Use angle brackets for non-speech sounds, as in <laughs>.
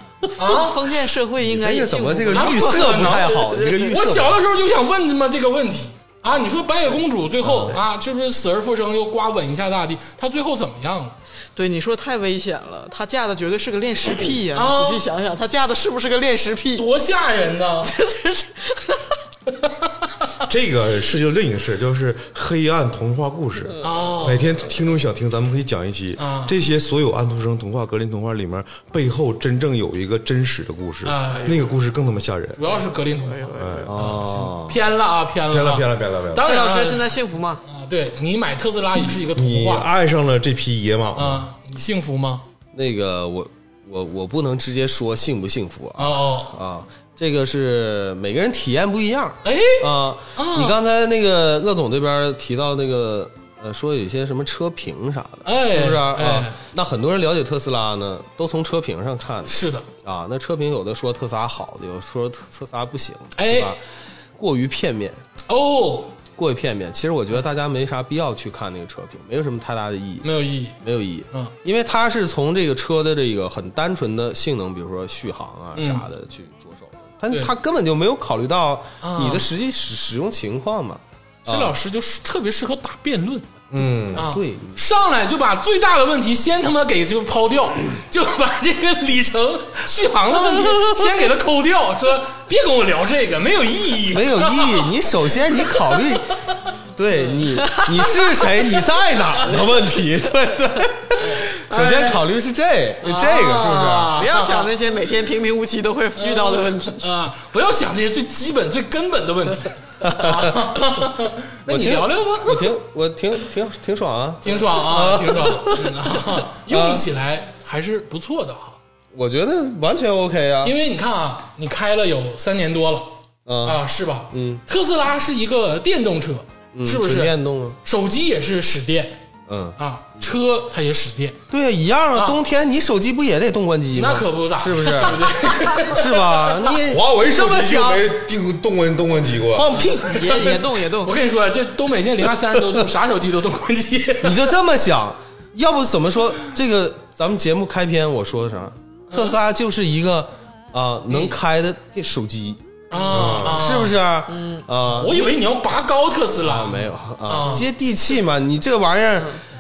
啊，封建社会应该这也个怎么这幸福个吧预设不太好？你这个预设我不太小好的时候就想问他妈这个问题啊！你说白雪公主最后啊，是不是死而复生又瓜吻一下大地？她最后怎么样了？对你说太危险了，她嫁的绝对是个恋尸癖呀、啊你仔细想想，她嫁的是不是个恋尸癖？ <laughs> 多吓人呢！这个是就另一个事，就是黑暗童话故事。哦，哪天听众想听，咱们可以讲一期啊。这些所有安徒生童话、格林童话里面，背后真正有一个真实的故事哎，啊那个故事更他妈吓人。主要是格林童话哦，偏了啊，偏了啊，偏了，偏了，偏了，偏了。当魏然老了，师现在幸 <laughs> 福吗？啊对你买特斯拉也是一个童你啊话爱上了这匹野马，啊，你幸福吗？那个我我我不能直接说幸不幸福啊哦，啊，这个是每个人体验不一样哎，啊。你刚才那个乐总这边提到那个呃，说有一些什么车评啥的，哎是不是啊哎啊？那很多人了解特斯拉呢，都从车评上看的是的，啊。那车评有的说特斯拉好的，有的说特特斯拉不行，哎是吧？过于片面。哦，过于片面，其实我觉得大家没啥必要去看那个车评，没有什么太大的意义。没有意义。没有意义。嗯因为它是从这个车的这个很单纯的性能，比如说续航啊啥的去着手，但嗯对它根本就没有考虑到啊你的实际使使用情况嘛。崔老师就是特别适合打辩论嗯，啊，对，上来就把最大的问题先他妈给就抛 <laughs> 掉，就把这个里程续航的问题先给它抠掉，说别跟我聊这个，没有意义。没有意义。你首先你考 <laughs> 虑，对你你是谁，你在哪儿的问题， <laughs> 对对。首先考虑是这这个是不是？不哎啊要想那些每天平平无奇都会遇到的 <laughs> 问题。啊！不要想这些最基本、最根本的问 <laughs> 题。啊那你聊聊吧，我挺我挺挺挺爽啊！挺爽啊，挺爽，嗯 <laughs> 啊用起来还是不错的哈。我觉得完全 OK 啊因。为你看啊，你开了有三年多了嗯啊，是吧？嗯，特斯拉是一个电动车，是不纯是？电动啊？手机也是使电。嗯，啊，车它也使电，对呀，一样啊啊。冬天你手机不也得动关机吗？那可不咋，<laughs> 是不是？ <laughs> 是吧？你华为这么想手机就没动动关动关机过，放屁，也也动也动我，跟你说，这东北现在零下三十多度，啥手机都动关机。你就这么想，要不怎么说这个？咱们节目开篇我说的啥？特斯拉就是一个啊、能开的电手机， <laughs> 啊啊！嗯是不是？嗯啊，我以为你要拔高特斯啊拉，没有啊啊，接地气嘛。你这个玩意儿，